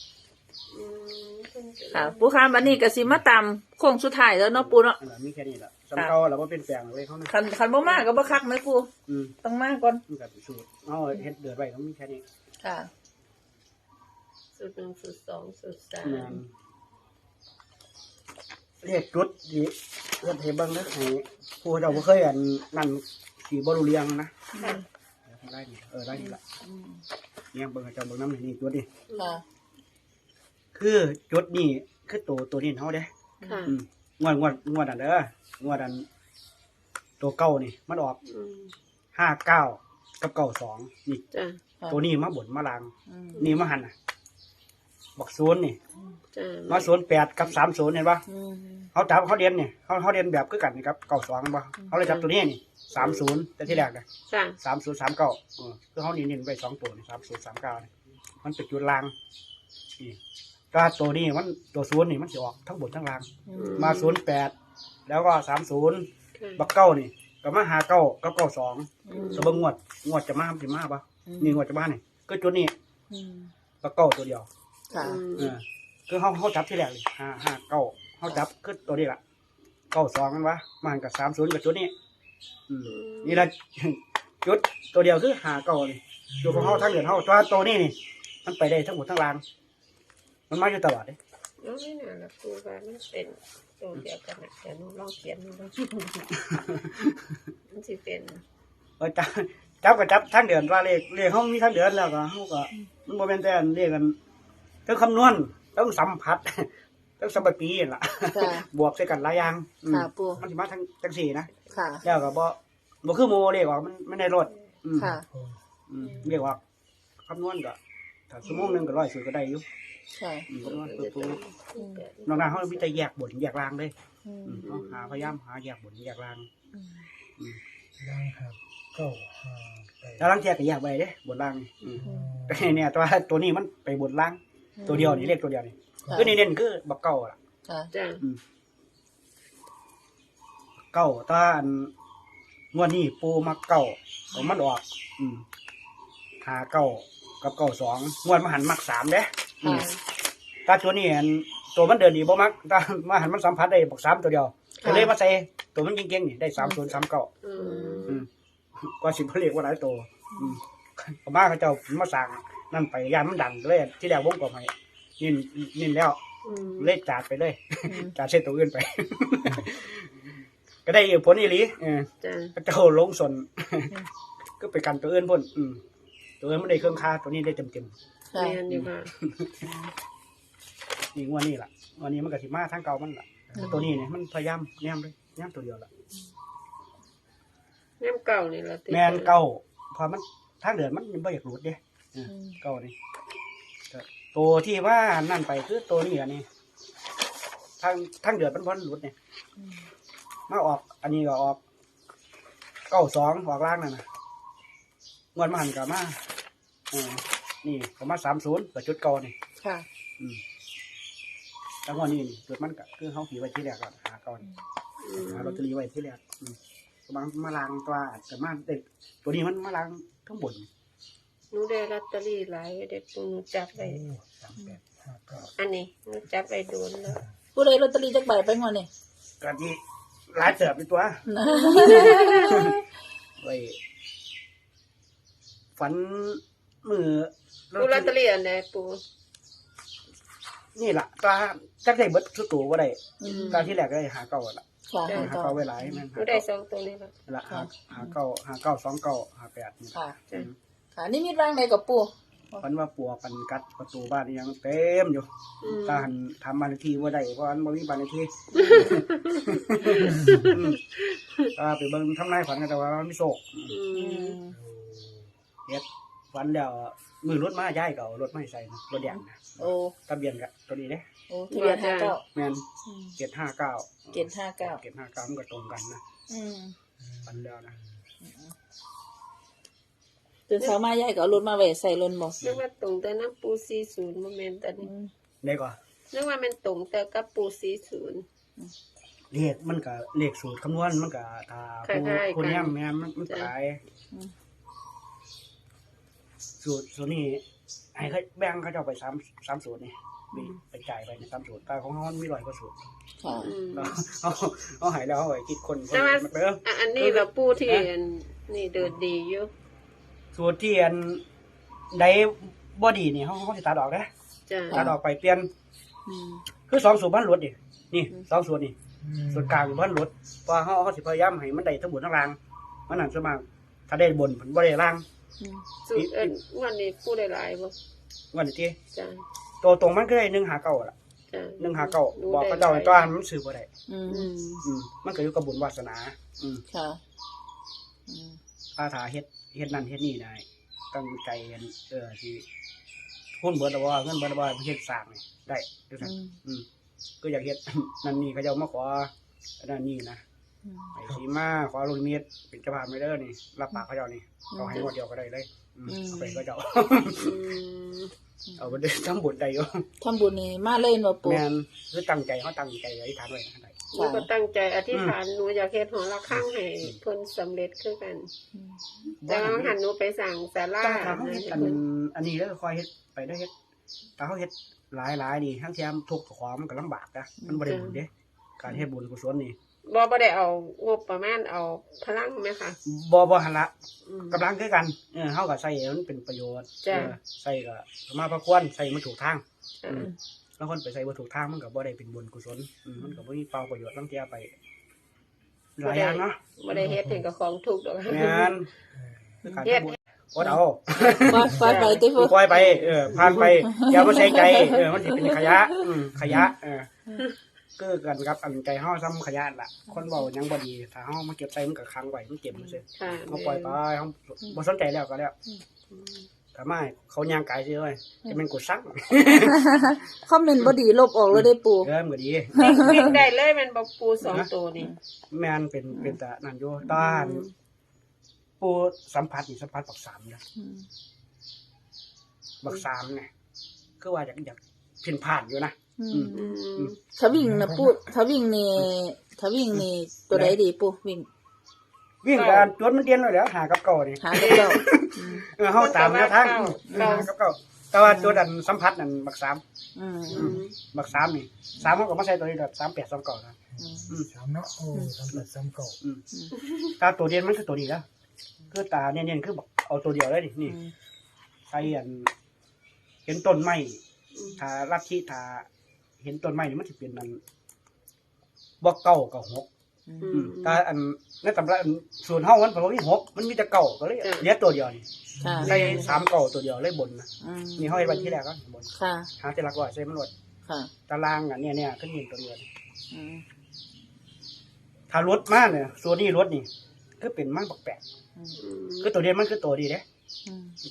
ค่ะ ปูค่ะวันนี้ก็สิมาตามโค้งสุดท้ายแล้วเนาะปูเนาะอันนั้นมีแค่นี้แหละสำเก่าเราก็เป็นแปลงเลยเขานะคันคันบ่มากก็บ่คักไหมปูอืมต้องมากก่อนมันกับสูตรเอาเฮ็ดเดือดไว้เขามีแค่นี้ค่ะสูตรหนึ่งสูตรสองสูตรสามแม่นเรียกจุดดีเรียกเทเบิ้งนะให้ผู้เจ้าบ่เคยอันนั่นสีบ่รู้เรียงนะเดี๋ยว ได้นี่เออได้นี่ละเนี่ยเบิ่งให้เจ้าเบิ่งน้ำนี่นี่จุดนี่ค่ะคือจุดนี่คือตัวตัวนี้เฮาเด้ค่ะอืมงวดงวดงวดอันเด้องวดอัน ตัวเก่านี่ มันออกอืมห้าเก้ากับเก้าสองนี่จ้ะตัวนี้มาบนมาลางอืมนี่มาหันน่ะบอกศูนย์นี่จ้ะมาศูนย์แปดกับสามศูนย์เห็นปะอืมเขาจับเขาเรียนนี่เขาเขาเรียนแบบคือกันนี่ครับเก้าสองปะเขาเลยจับตัวนี้นี่ สามศูนย์แต่ที่แรกนะจ้ะสามศูนย์สามเก้าคือเขานี่เน้นไปสองตัวนี่สามศูนย์สามเก้านี่มันเป็นจุดลางนี่ก็ตัวนี้มันตัวศูนย์นี่มันจะออกทั้งบนทั้งล่างอือืมาศูนย์แปดแล้วก็สามศูนย์ค่ะบักเก้านี่ก็มาหาเก้ากับเก้าสองอืมสมงวดงวดจะมาจะมาปะนี่งวดจะมานี่ก็จุดนี้อืมบักเก้าตัวเดียวค่ะอืมเออคือเขาเขาจับที่แรกเลยห้าห้าเก้าเขาจับคือตัวนี้ละเก้าสองกันวะมาหันกับสามศูนย์กับจุดนี้อืม นี่ละจุดตัวเดียวคือหาเก้าเลยตัวของเขาทั้งเดือนเขาตัวตัวนี้นี่ มันไปได้ทั้งหมดทั้งราง มันมาอยู่ตลอดเลยแล้วไม่นานละครูว่ามันเป็นตัวเดียวกันนะเดี๋ยวหนูลองเขียนดูนะมันสิเป็นเออจับจับกับจับทั้งเดือนว่าเลขเลขเขามีทั้งเดือนแล้วก็เขาก็มันโมเป็นแต่อันเลขกันต้องคำนวณต้องสัมผัส ต้องสัมปปีนั่นล่ะ ค่ะ บวกใส่กันหลายอย่างอืมค่ะปูมันสิมาทั้งทั้งสี่นะค่ะ แล้วก็บ่บ่คือโมเลขออกมันมันได้รถอืมค่ะ อืมเรียกว่าคำนวณก็ถ้าชั่วโมงหนึงก็ร้อยสุดก็ได้อยู่ค่ะอืมคำนวณปุ๊บปุ๊บอืมนอกนั้นเขามีแต่แยกบนแยกล่างเลยอืมอืมเขาหาพยายามหาแยกบนแยกล่าง อืมได้ครับเก้าห้าแปดแล้วล่างแยกก็แยกไปเด้บนล่างนี่อืม แต่เนี่ยตัวตัวนี้มันไปบนล่าง ตัวเดียวนี่เลขตัวเดียวนี่ ค่ะคือนี่เน้นคือบักเก้าล่ะค่ะจ้ะเก้าตาอันงวดนี้ปูมาเก้าเอามันออก อืมหาเก้ากับเก้าสองงวดมาหันมักสามเด้อืมค่ะตาตัวนี้อันตัวมันเดินดีบ่มักตามาหันมันสัมผัสได้บอกสามตัวเดียวก็เลยมาใส่ตัวมันเก่งๆนี่ได้สามศูนย์สามเก้าอือืมมก็สิบเรียกว่าหลายตัวอืมเขามาเขาเจ้ามาสั่งนั่นไปยามมันดังเลยที่แรกวงกลมให้ นินนินแล้ว อืมเล่จาดไปเลยอืมจาดเส้นตัวอื่นไป ก็ได้ผลอีหลีเออจ้ะเขาเจ้าลงสน ก็ไปกันตัวอื่นพ่นอืมตัวอื่นไม่ได้เครื่องค่าตัวนี้ได้เต็มเต็มค่ะเรียนอยู่ค่ะๆนี่งวดนี้ล่ะงวันนี้มันก็สิมาทางเก่ามันล่ะแต่ตัวนี้เนี่ยมันพยายามแนมเลยแนมตัวเดียวล่ะน้ำเก่านี่ละติดแมนเก่าพอมันทางเดือนมันยังไม่อยากหลุดเด้อืมเก่านี่ก็ ตัวที่ว่านั่นไปคือตัวนี้อันนี้ทางทางเดือนมันบอลหลุดเนี่ยอืมมาออก อันนี้ก็ออกเก้าสองออกล่างนั่นนะงวดมาหันกับมาเออนี่ก็มาสามศูนย์กับจุดเก่านี่ค่ะ อืมแล้วงวดนี้นี่จุดมันก็คือเขาผีไว้ที่แรกก่อนหาก่อนอืมหาลอตเตอรี่ไว้ที่แรกอืมบางมาลางตัวอาจจะมาเด็กตัวนี้มันมาลางทั้งบนห นูได้ลอตเตอรี่หลายเด็กปูหนูจับไปโอ้สามแปดห้าเก้าอันนี้หนูจับไปโดนแล้วผู้ใดลอตเตอรี่จักใบไปงอนนี่กะที่หลายเสิร์ฟในตัวไว้ฝันมือปูลอตเตอรี่อันไหนปูนี่ล่ะตาจักได้เบิดทุกตัวว่าได้อืมตาที่แรกก็ได้หาเก่าละค่ะหาค่ะเก่าไว้หลายนั่นหนูหาได้เก่าสองตัวนี้ละละหาหาเก่าหาเก่าสองเก่าหาแปดนี่ค่ะอืม ค่ะนี่มีร่างใดกับปูฝันว่าปัวกันกัดประตูบ้านยังเต็มอยู่อืมตาหันทำบ้านเลขที่ว่าได้เพราะอันบ่มีบ้านเลขที่ อืมตาไปเบิ่งทำนายฝันกันแต่ว่ามันมีโศกอือืมมเฮ็ดฝันแล้วมือรถมาย้ายเก่ารถไม่ใส่นะรถแดงนะโอ้ทะเบียนกับตัวนี้เด้โอ้ทะเบียนห้าเก้าแม่นอืมเจ็ดห้าเก้าเจ็ดห้าเก้าเจ็ดห้าเก้ามันก็ตรงกันนะอืม ฝันแล้วนะ ตื่นเช้ามาย่ายก็เอารถมาไว้ใส่รถบ่นึกว่าตรงแต่น้ำปูซีศูนย์โมเมนต์ตอนอืนี้มได้ก่อนนึกว่ามันตรงแต่กับปูซีศูนย์ เลขมันก็เลขสูตรคำนวณมันก็ถ้าผู้คล้ายๆกัน ผู้เนี้ยแม่นมันมันจ้ะขายสูตรสูตรนี้ให้เขาแบ่งเขาจะเอาไปสามสามสูตรนี่ไปไปจ่ายไปในสามสูตรแต่ของเขามันมีร้อยกว่าสูตรค่ะ อืมเราเอาเอาใหายแล้วเอาไปคิดคนคนแต่ว่ามันเด้อ อะอันนี้เราปูที่อันนี่เดินดีอยู่ สูตรที่อันได้บอดี้นี่เขาเขาจะตัดออกนะจ้ะตัดออกไปเปลี่ยน อืม คือสองสูตรบ้านรถดินี่สองสูตรนี่อืมส่วนกลางอยู่บ้านรถเพราะว่าเขาเขาสิพยายามให้มันได้ทั้งบนทั้งล่าง มันนั่นสวนมากถ้าได้บนผลบ่ได้ล่างอืมสุดเอิ้นวันนี้ปูได้หลายบ่วันนี้ที่จ้ะตัวตรงมันก็ได้หนึ่งหาเก้าล่ะจ้ะหนึ่งหาเก้าดูบอกได้พระเจ้าหลให้ยตัวมันซื้อบ่ได้อืมอืมอืมมันก็อยู่กับบุญวาสนา อืมค่ะอืมถ้าถาเฮ็ด เฮ็ดนั่นเฮ็ดนี่ได้ตั้งใจอันเออที่หุ้นเบิดแล้วว่าเงินเบิดแล้วว่าเฮ็ดสร้างนี่ได้จังซั่นอืม อืมก็อยากเฮ็ด นั่นนี่เขาเจ้ามาขออันนั่นนี่นะอืม ไอ้สีมาขอลูกเมียเป็นเจ้าภาพไม่เด้อนี่รับปากเขาเจ้านี่เอาให้งวดเดียวก็ได้เลยอืมอืม เอาไปก็เจ้า อืมเอาไปเด้อทำบุญได้อยู่ทำบุญนี่มาเล่นบ่ปู่แม่นคือตั้งใจเขาตั้งใจอธิษฐานไว้นะได้ หนูก็ตั้งใจอธิษฐานหนูอยากเฮ็ดหอระฆังให้เพิ่นสำเร็จคือกันอืมแต่ว่าหันหนูไปสั่งศาลาต้องทำให้เฮ็ดอันอันนี้แล้วคอยเฮ็ดไปได้เฮ็ดถ้าเขาเฮ็ดหลายหลายนี่ทั้งเทียมทุกข์ของมันก็ลำบากนะมันบ่ได้บุญเด้การเฮ็ดบุญกุศลนี่บ่บ่ได้เอางบประมาณเอาพลังไหมคะบ่บ่หันละอืมกำลังคือกันเออเฮาก็ใส่ให้มันเป็นประโยชน์จ้ะเออใส่ก็มาพระควรใส่มันถูกทาง จ้ะอืมแล้วคนไปใส่บ่ถูกทางมันก็บ่ได้เป็นบุญกุศลอืมมันก็บ่มีเป้าประโยชน์ลางเที่ยไปหลายอย่างเนาะบ่ได้เฮ็ดให้กับของทุกข์ดอกแม่นคือการเฮ็ดทำบุญอดเอา ปล่อยปล่อยไปติปู่ปล่อยไป เออผ่านไปอย่ามาใส่ใจ เออ มันสิเป็นขยะอืมขยะ เออคือกันครับอันใจเฮาซ้ำขยะนั่นล่ะ คนเว้าหยังบ่ดี ถ้าเฮามาเก็บใส่มันก็ค้างไว้มันเก็บมันซื่อค่ะเฮาปล่อยไปเฮาบ่สนใจแล้วก็แล้ว ถ้าไม่เขาย่างกายซื่อเว้ยจะเป็นกูซักคอมเมนต์บ่ดีลบออกเลยได้ปู่เออมันก็ดีวิ่งวิ่งได้เลยแมันบ่ปูสองตัวนี่แม่นเป็นเป็นตานั่นอยู่ตาอันปูสัมผัสนี่สัมผัสบักสามนะอืมบักสามเนี่ยคือว่าอยากอยากเพ่นผ่านอยู่นะอืมอืมถ้าวิ่งนะปู่ถ้าวิ่งนี่ถ้าวิ่งนี่ตัวใดดีปู่วิ่ง วิ่งกันจนมันเดียนเลยแล้วหากับเก่านี่หากับเจ้าอืมเออเฮาตามแนวทางเก้าเออหากับเก่าแต่ว่าตัวดันสัมผัสนั่นบักสามอืมอืมบักสามนี่สามเขาก็มาใส่ตัวนี้แบบสามแปดสามเก่านะอืมสามเนาะโอ้สามแปดสามเก้าอืมตาตัวเดียนมันคือตัวนี้แล้วคือตาเนียนๆคือบอกเอาตัวเดียวเลยนี่นี่ใส่อันเห็นต้นไม้ถ้าลัทธิถ้าเห็นต้นไม้นี่มันจะเป็นมันบ่เก่ากับหก อืมอืมแต่อันในตำราอันส่วนเฮามันเพราะว่ามีหกมันมีแต่เก่าก็เลยเหลือตัวเดียวนี่ค่ะใส่สามเก่าตัวเดียวเลยบนนะอืมนี่เฮาให้วันที่แรกก็บนค่ะ หาแต่หลักร้อยใส่มันหมดค่ะตารางอะเนี่ยเนี่ยขึ้นยืนตัวเดียวอืมถ้ารถมาเนี่ยส่วนนี้รถนี่คือเป็นมันบักแปดอืมอืมคือตัวเดียวมันคือตัวดีเด้อืม